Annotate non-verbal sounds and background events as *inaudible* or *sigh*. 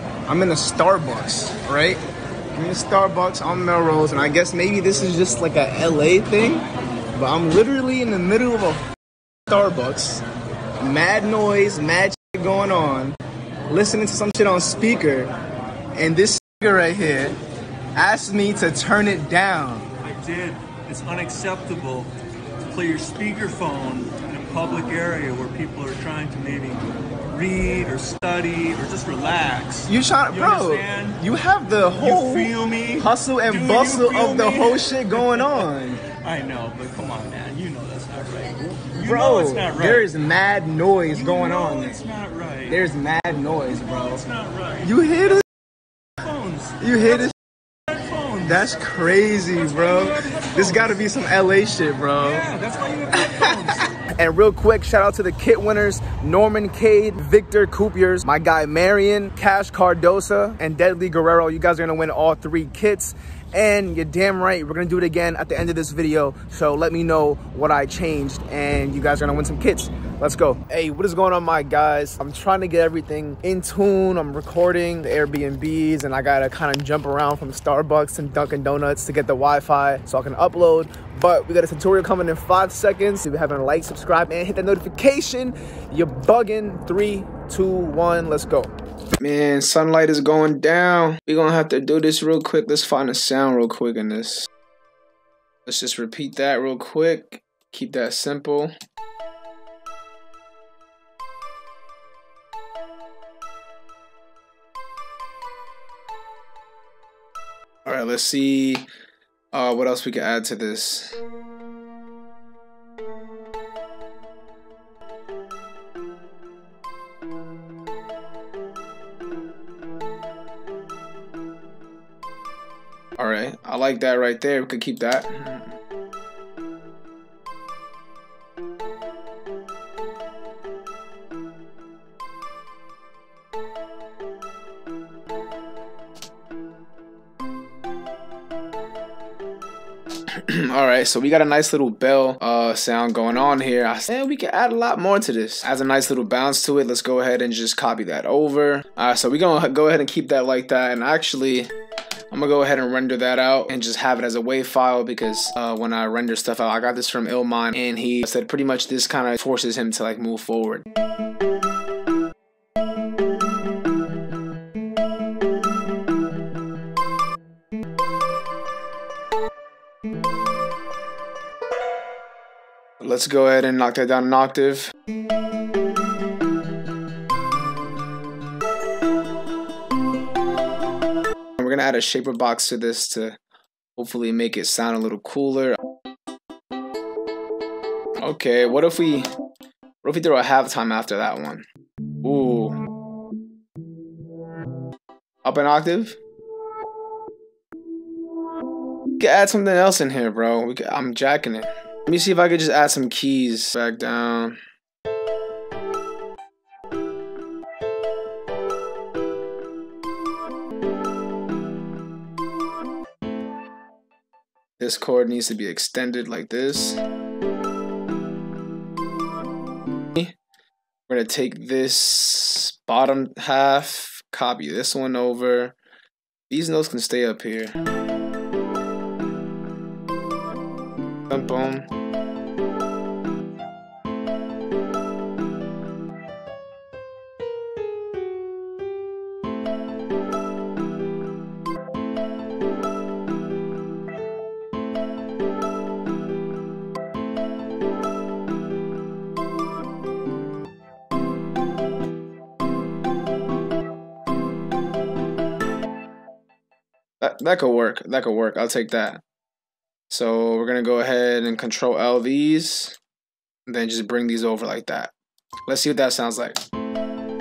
I'm in a Starbucks, right? I'm in a Starbucks on Melrose, and I guess maybe this is just like a LA thing, but I'm literally in the middle of a Starbucks, mad noise, mad shit going on, listening to some shit on speaker, and this speaker right here asked me to turn it down. I did. It's unacceptable to play your speakerphone in a public area where people are trying to maybe read or study or just relax. You trying, You bro? understand? You have the whole hustle and you bustle of the me? whole shit going on. *laughs* I know, but come on, man. You know that's not right. You bro, know it's not right. there is mad noise You going on. It's not right. There's mad noise, bro. It's not right. You hear this? Headphones. You hear this? Headphones. That's crazy, bro. This got to be some LA shit, bro. yeah, that's why you have headphones. *laughs* And real quick, shout out to the kit winners Norman Cade, Victor Coupiers, my guy Marion, Cash Cardosa, and Deadly Guerrero. You guys are gonna win all three kits. And you're damn right, we're gonna do it again at the end of this video. So let me know what I changed, and you guys are gonna win some kits. Let's go. Hey, what is going on, my guys? I'm trying to get everything in tune. I'm recording the Airbnbs, and I gotta kind of jump around from Starbucks and Dunkin' Donuts to get the Wi-Fi so I can upload. But we got a tutorial coming in five seconds. If you haven't liked, subscribe, and hit that notification, you're bugging. Three, two, one, let's go. Man, sunlight is going down. We're gonna have to do this real quick. Let's find a sound real quick in this. Let's just repeat that real quick. Keep that simple. See uh, what else we can add to this. All right, I like that right there. We could keep that. *clears throat* All right, so we got a nice little bell uh, sound going on here. I said we can add a lot more to this. Adds a nice little bounce to it. Let's go ahead and just copy that over. All right, so we're gonna go ahead and keep that like that. And actually, I'm gonna go ahead and render that out and just have it as a WAV file because uh, when I render stuff out, I got this from Illmind and he said pretty much this kind of forces him to like move forward. Let's go ahead and knock that down an octave. And we're gonna add a shaper box to this to hopefully make it sound a little cooler. Okay, what if we what if we throw a halftime after that one? Ooh. Up an octave? We could add something else in here, bro. Could, I'm jacking it. Let me see if I could just add some keys back down. This chord needs to be extended like this. We're gonna take this bottom half, copy this one over. These notes can stay up here. Boom, boom. That, that could work. That could work. I'll take that. So we're gonna go ahead and control L these, and then just bring these over like that. Let's see what that sounds like.